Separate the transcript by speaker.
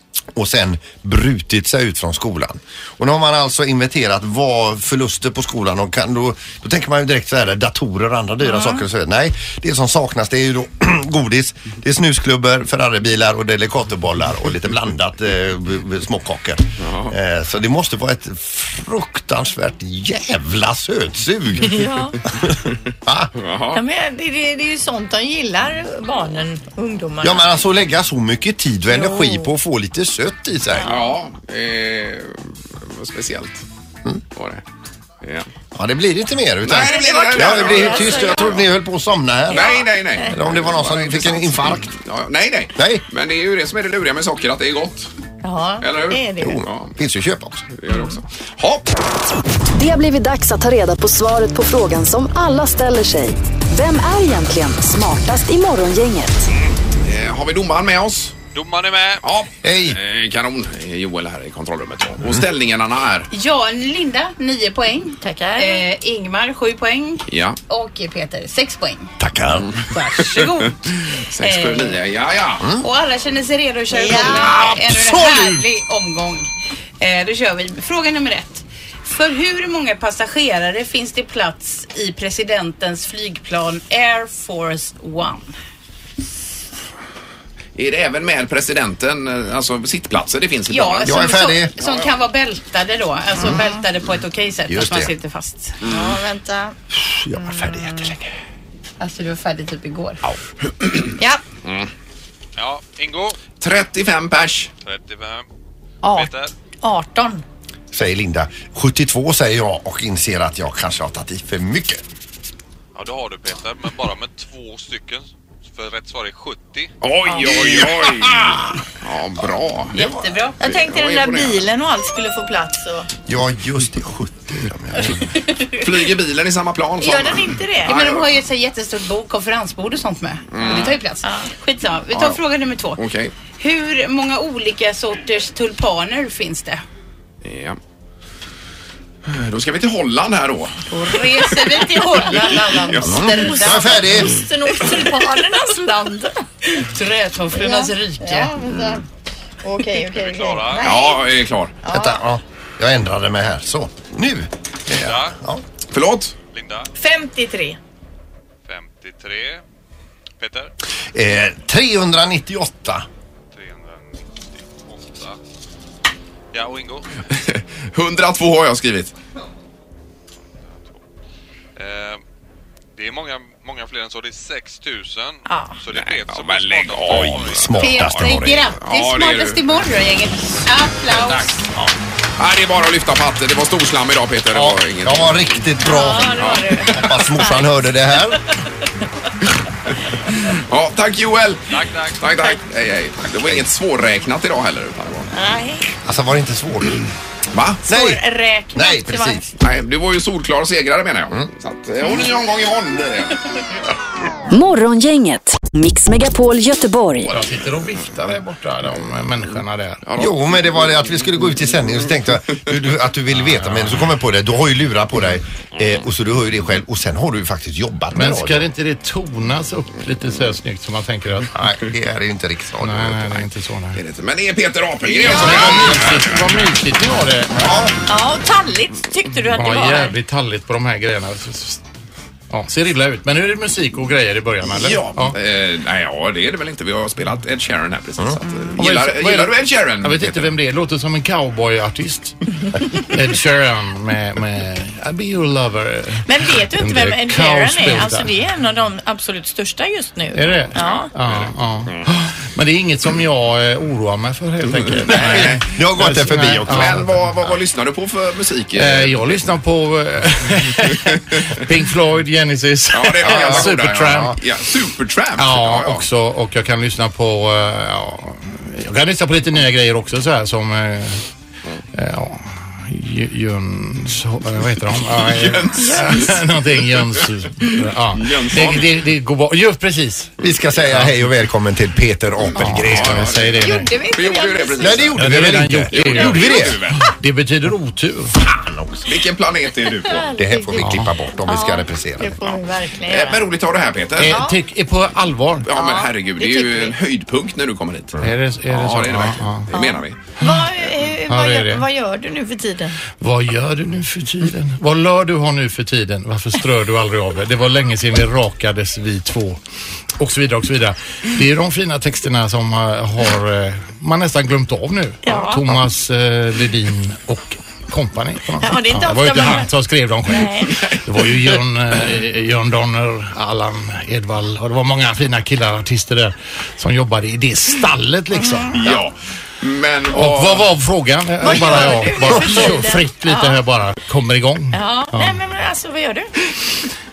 Speaker 1: och sen brutit sig ut från skolan. Och nu har man alltså inventerat vad förluster på skolan och kan då, då tänker man ju direkt så här datorer och andra dyra saker och så vidare. Nej, det som saknas det är ju då godis, det är snusklubbor, Ferraribilar och delikatobollar och lite blandat eh, b- b- småkakor. Eh, så det måste vara ett fruktansvärt jävla sötsug.
Speaker 2: Ja.
Speaker 1: Va?
Speaker 2: Ja, men det, det, det är ju sånt de gillar, barnen, ungdomarna.
Speaker 1: Ja men alltså lägga så mycket tid och energi på att få lite sött i sig.
Speaker 3: Ja, eh, vad speciellt
Speaker 1: Mm.
Speaker 3: var det. Ja.
Speaker 1: Ja det blir inte mer utan...
Speaker 3: Nej, det blir det.
Speaker 1: Ja, det blir helt tyst. Jag trodde ni höll på att somna här.
Speaker 3: Nej, nej, nej.
Speaker 1: Eller om det var någon som fick en infarkt.
Speaker 3: Ja, nej, nej,
Speaker 1: Nej.
Speaker 3: Men det är ju det som är det luriga med socker, att det är gott.
Speaker 2: Ja,
Speaker 3: Eller hur?
Speaker 2: det är det.
Speaker 3: Jo. Ja,
Speaker 1: Finns ju att köpa också.
Speaker 3: det gör det också. Hopp.
Speaker 4: Det har blivit dags att ta reda på svaret på frågan som alla ställer sig. Vem är egentligen smartast i Morgongänget?
Speaker 3: Eh, har vi domaren med oss?
Speaker 5: Domaren är med.
Speaker 3: Ja.
Speaker 1: Hej!
Speaker 3: Eh, kanon. Eh, Joel här i kontrollrummet. Och ställningarna är?
Speaker 6: Ja, Linda 9 poäng.
Speaker 2: Tackar.
Speaker 6: Eh, Ingmar 7 poäng.
Speaker 3: Ja.
Speaker 6: Och Peter 6 poäng.
Speaker 1: Tackar.
Speaker 6: Varsågod.
Speaker 3: 6, 7, 9. Ja, ja.
Speaker 6: eh,
Speaker 3: Ah.
Speaker 6: Och alla känner sig redo att köra igång
Speaker 2: Ja,
Speaker 6: en härlig omgång. Eh, då kör vi. Fråga nummer ett. För hur många passagerare finns det plats i presidentens flygplan Air Force One?
Speaker 3: Är det även med presidenten, eh, alltså sittplatser det finns i planen?
Speaker 1: Jag är färdig.
Speaker 6: Som, som kan vara bältade då. Alltså bältade på ett okej sätt.
Speaker 1: Just
Speaker 6: att man
Speaker 1: det.
Speaker 6: sitter fast.
Speaker 2: Ja, vänta.
Speaker 1: Jag var färdig jättelänge.
Speaker 6: Alltså du var färdig typ igår.
Speaker 2: Ja,
Speaker 5: Ja, Ingo.
Speaker 3: 35 pers.
Speaker 5: 35.
Speaker 2: art-
Speaker 5: Peter.
Speaker 2: 18.
Speaker 1: Säger Linda. 72 säger jag och inser att jag kanske har tagit i för mycket.
Speaker 5: Ja, det har du Peter, men bara med två stycken. För rätt svar är 70.
Speaker 3: Oj, oj, oj. Ja, bra.
Speaker 6: Jättebra.
Speaker 2: Jag tänkte
Speaker 3: Jag
Speaker 2: den
Speaker 3: är
Speaker 2: där
Speaker 3: imponerad.
Speaker 2: bilen och allt skulle få plats. Och...
Speaker 1: Ja just det, 70 är de ja.
Speaker 3: Flyger bilen i samma plan? sa
Speaker 2: Gör
Speaker 3: man?
Speaker 2: den inte
Speaker 6: Ja,
Speaker 2: det?
Speaker 6: men de har ju ett så här jättestort bord, konferensbord och sånt med. Och det tar ju plats. Skitsamma. Vi tar
Speaker 3: Ja.
Speaker 6: fråga nummer två.
Speaker 3: Okej.
Speaker 6: Hur många olika sorters tulpaner finns det?
Speaker 3: Ja. Eh, Då ska vi till Holland här då.
Speaker 6: Då reser vi till Holland, alla
Speaker 1: Jag är färdig.
Speaker 2: Osten och tulpanernas land.
Speaker 6: Trätofflornas rike.
Speaker 2: Mm. Okej, okej, okej.
Speaker 5: Klara.
Speaker 3: Ja, jag är klar.
Speaker 1: Vänta, ja. Jag ändrade mig här. Så, nu.
Speaker 5: Linda.
Speaker 1: Ja.
Speaker 3: Förlåt?
Speaker 5: Linda.
Speaker 2: 53.
Speaker 5: 53. Peter.
Speaker 1: Eh, 398.
Speaker 5: 398. Ja, och Ingo.
Speaker 3: 102 har jag skrivit.
Speaker 5: Eh, det är många, många fler än så. Det är 6000.
Speaker 2: Ja.
Speaker 5: Så det är Peter som
Speaker 3: Ah, men
Speaker 5: är
Speaker 3: lägg
Speaker 5: smartast.
Speaker 3: av.
Speaker 5: Oj.
Speaker 1: Smartaste
Speaker 6: Peter,
Speaker 1: morgon.
Speaker 6: grattis!
Speaker 3: Ja, det är
Speaker 6: Smartast
Speaker 3: du.
Speaker 6: i morgongänget. Applaus!
Speaker 3: Nej, det är bara att lyfta på hatten. Det var storslam idag Peter. Det
Speaker 1: Ja,
Speaker 3: var inget.
Speaker 1: jag var riktigt bra.
Speaker 2: Ja, det var du.
Speaker 1: Hoppas morsan hörde det här.
Speaker 3: Ja, tack Joel!
Speaker 5: Tack, tack.
Speaker 3: Tack, tack. Hej, hej. Det var inget svårräknat idag heller. Utan det var...
Speaker 2: Nej,
Speaker 1: Alltså var det inte svårt?
Speaker 3: Va?
Speaker 1: Nej,
Speaker 2: räknat.
Speaker 1: nej
Speaker 2: Det var-
Speaker 1: precis.
Speaker 3: Nej, du var ju solklar segrare menar jag. Så att, eh, och ny omgång imorgon blir det.
Speaker 4: Morgongänget, Mix Megapol Göteborg.
Speaker 7: De sitter och viftar där borta, de människorna där.
Speaker 1: Jo, men det var det att vi skulle gå ut i sändning och så tänkte jag du, du, att du vill veta men så kom jag på det. Du har ju lurar på dig eh, och så du hör ju det själv och sen har du ju faktiskt jobbat med
Speaker 7: Men ska
Speaker 1: radio.
Speaker 7: det inte det tonas upp lite så här snyggt så man tänker att...
Speaker 1: Nej, det här är ju inte riksradio.
Speaker 7: Nej, nej, det är inte så.
Speaker 3: Det
Speaker 7: Nej.
Speaker 3: är det inte. Men det är Peter Apelgren som
Speaker 7: Vad
Speaker 3: är
Speaker 7: mysigt- Vad mysigt ni har det.
Speaker 2: Ja, och talligt tyckte du att det
Speaker 7: Ja,
Speaker 2: var.
Speaker 7: jävligt talligt på de här grejerna. Ja, ser illa ut. Men nu är det musik och grejer i början, eller?
Speaker 3: Ja, Eh, nej, ja, det är det väl inte. Vi har spelat Ed Sheeran här precis. Så att, eh,
Speaker 7: Vad är det-
Speaker 3: gillar
Speaker 7: vad är det-
Speaker 3: gillar du Ed Sheeran?
Speaker 7: Jag vet inte vem det är. Låter som en cowboyartist. Ed Sheeran med, med I be your lover.
Speaker 2: Men vet du inte
Speaker 7: Under
Speaker 2: vem Ed Sheeran är?
Speaker 7: kaosbilden.
Speaker 2: Alltså det är en av de absolut största just nu.
Speaker 7: Är det
Speaker 2: Ja.
Speaker 7: ja, ja. Men det är inget som jag eh, oroar mig för helt enkelt. Nej.
Speaker 1: Jag har gått där förbi
Speaker 7: Nej,
Speaker 1: också.
Speaker 3: Men vad, vad, vad lyssnar du på för musik?
Speaker 7: Eh, Jag lyssnar på eh, Pink Floyd, Genesis,
Speaker 3: Ja, det är de gamla goda, Ja,
Speaker 7: Supertramp.
Speaker 3: ja, Supertramp.
Speaker 7: Ja, också. Och jag kan lyssna på... eh, ja, Jag kan lyssna på lite nya grejer också så här som... eh, Ja. J- Jöns... Vad heter de? Ja, eh,
Speaker 1: Jöns.
Speaker 7: Någonting Jöns... eh, Ja. Det, det, det går bra. Just precis.
Speaker 1: Vi ska säga hej och välkommen till Peter Apelgren.
Speaker 7: Ja, jag säger det nu.
Speaker 6: Gjorde vi inte det precis?
Speaker 1: Nej, det gjorde
Speaker 7: Ja,
Speaker 1: vi
Speaker 7: det
Speaker 1: väl
Speaker 7: redan
Speaker 1: inte?
Speaker 7: gjort.
Speaker 1: Gjorde, vi det?
Speaker 7: Det betyder otur.
Speaker 3: Vilken planet är du på?
Speaker 1: Det här får vi klippa bort om vi ska reprisera.
Speaker 2: Det får vi verkligen
Speaker 3: Eh, Men roligt att ha det här Peter.
Speaker 7: Eh, tyck, på allvar.
Speaker 3: Ja men herregud, det är ju en höjdpunkt när du kommer hit. Är
Speaker 7: det, är det
Speaker 3: ja,
Speaker 7: så?
Speaker 3: det är det
Speaker 7: Ja,
Speaker 3: verkligen.
Speaker 7: ja.
Speaker 3: Det menar vi.
Speaker 2: Vad, eh,
Speaker 7: Ja,
Speaker 2: vad,
Speaker 7: det är
Speaker 2: gör,
Speaker 7: det.
Speaker 2: vad gör du nu för tiden?
Speaker 7: Vad gör du nu för tiden? Vad lör du har nu för tiden? Varför strör du aldrig av dig? Det var länge sedan vi rakades vi två. Och så vidare och så vidare. Det är de fina texterna som eh, har eh, man nästan glömt av nu.
Speaker 2: Ja.
Speaker 7: Thomas eh, Ledin och company. på något
Speaker 2: Ja,
Speaker 7: sätt.
Speaker 2: det är inte
Speaker 7: det
Speaker 2: ofta
Speaker 7: var ju inte
Speaker 2: man-
Speaker 7: han som skrev dem själv.
Speaker 2: Nej.
Speaker 7: Det var ju Jörn, eh, Jörn Donner, Allan Edwall och det var många fina killar, artister där som jobbade i det stallet liksom.
Speaker 3: Ja. Men
Speaker 7: Och vad var frågan?
Speaker 2: Mm. Vad
Speaker 7: bara
Speaker 2: gör
Speaker 7: jag
Speaker 2: du?
Speaker 7: bara
Speaker 2: Vad gör du?
Speaker 7: kör fritt lite
Speaker 2: Ja.
Speaker 7: här bara kommer igång.
Speaker 2: Ja, nej men alltså vad gör du?